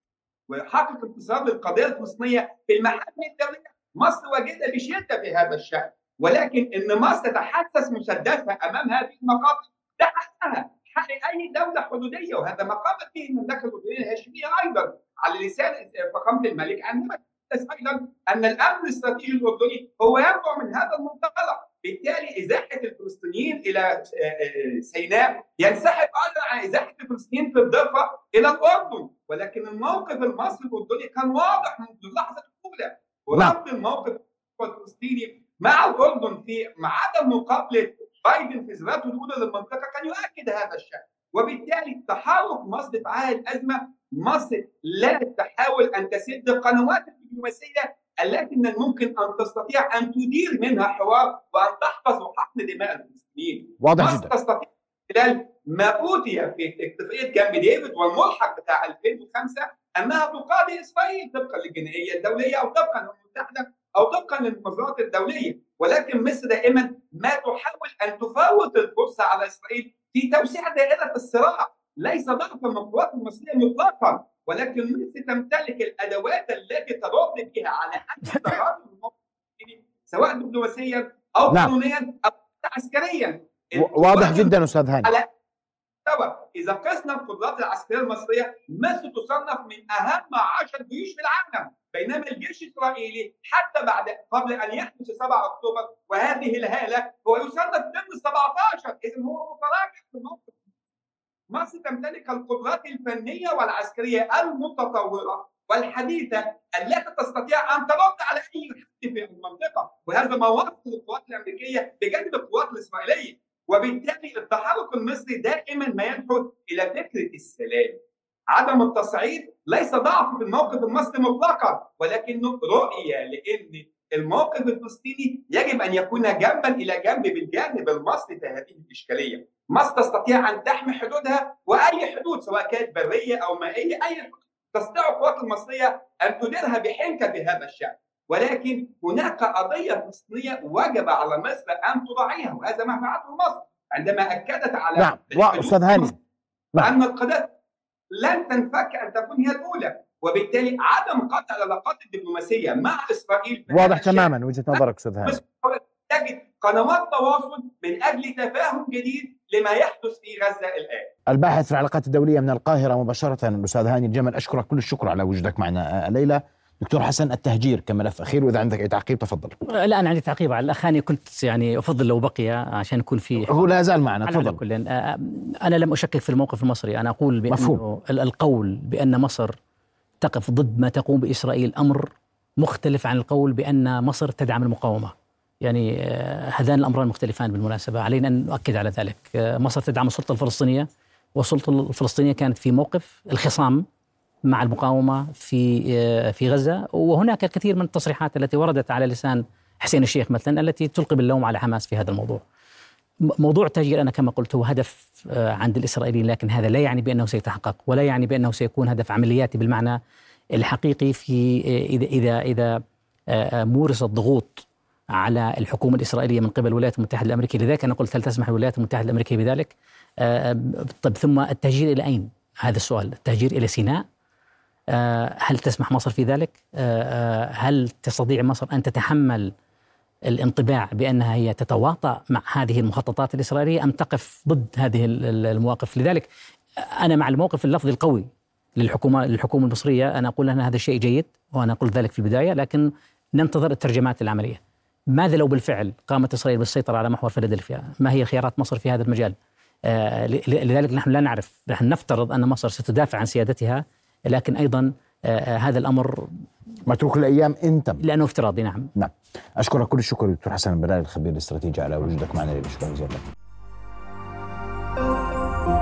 ويحقق انتصار للقضية الفلسطينية في المحاكم الدولية. مصر واجده بشدة في هذا الشأن. ولكن إن مصر تتحسس مسدسها أمام هذه المقاطع ده حقها حق أي دولة حدودية وهذا ما قامت به المملكه الاردنيه الهاشمية أيضا. على لسان فخامة الملك عندما أيضا أن الأمن الاستراتيجي الأردني هو ينبع من هذا المنطلق. بالتالي إزاحة الفلسطينيين إلى آه، آه، سيناء ينسحب أيضا عن إزاحة الفلسطينيين في الضفة إلى الأردن. ولكن الموقف المصري الأردني كان واضح منذ اللحظة الأولى. ورفض الموقف الفلسطيني مع الاردن في مع عدم مقابله بايدن في زيارته الأولى للمنطقة كان يؤكد هذا الشأن. وبالتالي تحرك مصر في عهد الأزمة مصر لا تحاول أن تسد القنوات الدبلوماسية التي من الممكن أن تستطيع أن تدير منها حوار وأن تحفظ حقن دماء المسلمين. واضح مصر جدا. تستطيع خلال ما أوتي في اتفاقية جامب ديفيد والملحق بتاع 2005 أنها تقاضي إسرائيل طبقا للجنائية الدولية أو طبقا للمتحدة أو طبقا للمنظمات الدولية. ولكن مصر دائما ما تحاول أن تفوت الفرصة على إسرائيل في توسيع دائرة الصراع. ليس ضعفا من القوات المصرية مطلقا. ولكن مصر تمتلك الأدوات التي ترد بها على اي تغير سواء دبلوماسيا أو نعم. قانونيا أو عسكريا. واضح جدا أستاذ هاني. على مستوى إذا قسنا القدرات العسكرية المصرية مصر تصنف من أهم عشر جيوش في العالم بينما الجيش الإسرائيلي حتى بعد قبل أن يحدث 7 أكتوبر وهذه الهالة هو يصنف ضمن 17 اذا هو متراجع في الموقف. مصر تمتلك القدرات الفنية والعسكرية المتطورة والحديثة التي تستطيع أن ترد على أي حد في المنطقة وهذا ما وصل القوات الأمريكية بجانب القوات الإسرائيلية. وبالتالي التحرك المصري دائما ما يدخل إلى فكرة السلام عدم التصعيد ليس ضعف في الموقف المصري مطلقا ولكنه رؤية لأن الموقف الفلسطيني يجب أن يكون جنبا إلى جنب بالجانب المصري في هذه الإشكالية. مصر تستطيع أن تحمي حدودها وأي حدود سواء كانت برية أو مائية أي حدود تستطيع القوات المصرية أن تديرها بحنكة بهذا الشأن. ولكن هناك قضية فلسطينية وجب على مصر أن تراعيها وهذا ما فعلته مصر عندما أكدت على نعم وأستاذ هاني. نعم. أن القضية لن تنفك أن تكون هي الأولى وبالتالي عدم قطع العلاقات الدبلوماسية مع إسرائيل في واضح تماما وجهة نظرك أستاذ هاني. تجد قنوات تواصل من أجل تفاهم جديد لما يحدث في غزة الآن. الباحث في العلاقات الدولية من القاهرة مباشرة الاستاذ هاني الجمل أشكرك كل الشكر على وجودك معنا الليلة دكتور حسن التهجير كملف اخير وإذا عندك أي تعقيب تفضل. لا أنا عندي تعقيب على الاخ هاني كنت يعني أفضل لو بقي عشان يكون في هو لا زال معنا. تفضل. كل أنا لم أشكك في الموقف المصري. أنا أقول بانه مفهوم. ال- القول بأن مصر تقف ضد ما تقوم بإسرائيل أمر مختلف عن القول بأن مصر تدعم المقاومة. يعني آه، هذان الأمران مختلفان بالمناسبة. علينا أن نؤكد على ذلك. آه، مصر تدعم السلطة الفلسطينية والسلطة الفلسطينية كانت في موقف الخصام مع المقاومة في آه، في غزة. وهناك الكثير من التصريحات التي وردت على لسان حسين الشيخ مثلا التي تلقي باللوم على حماس في هذا الموضوع. موضوع التهجير أنا كما قلت هو هدف آه، عند الإسرائيليين لكن هذا لا يعني بأنه سيتحقق ولا يعني بأنه سيكون هدف عملياتي بالمعنى الحقيقي في آه، إذا إذا إذا آه، آه، مورست ضغوط على الحكومة الإسرائيلية من قبل الولايات المتحدة الأمريكية. لذلك أنا قلت هل تسمح الولايات المتحدة الأمريكية بذلك؟ طيب ثم التهجير إلى أين؟ هذا السؤال. التهجير إلى سيناء؟ هل تسمح مصر في ذلك؟ آه، آه، هل تستطيع مصر أن تتحمل الانطباع بأنها هي تتواطأ مع هذه المخططات الإسرائيلية أم تقف ضد هذه ال- ال- المواقف؟ لذلك أنا مع الموقف اللفظي القوي للحكومه للحكومة المصرية أنا أقول أن هذا شيء جيد وأنا قلت ذلك في البداية لكن ننتظر الترجمات العملية. ماذا لو بالفعل قامت إسرائيل بالسيطرة على محور فيلادلفيا؟ ما هي خيارات مصر في هذا المجال؟ آه، لذلك نحن لا نعرف نحن نفترض أن مصر ستدافع عن سيادتها لكن أيضا آه، آه، هذا الأمر متروك الأيام ان تم لأنه افتراضي نعم. نعم. أشكرك كل الشكر دكتور حسن البلال الخبير الاستراتيجي على وجودك معنا شكرا جزيلا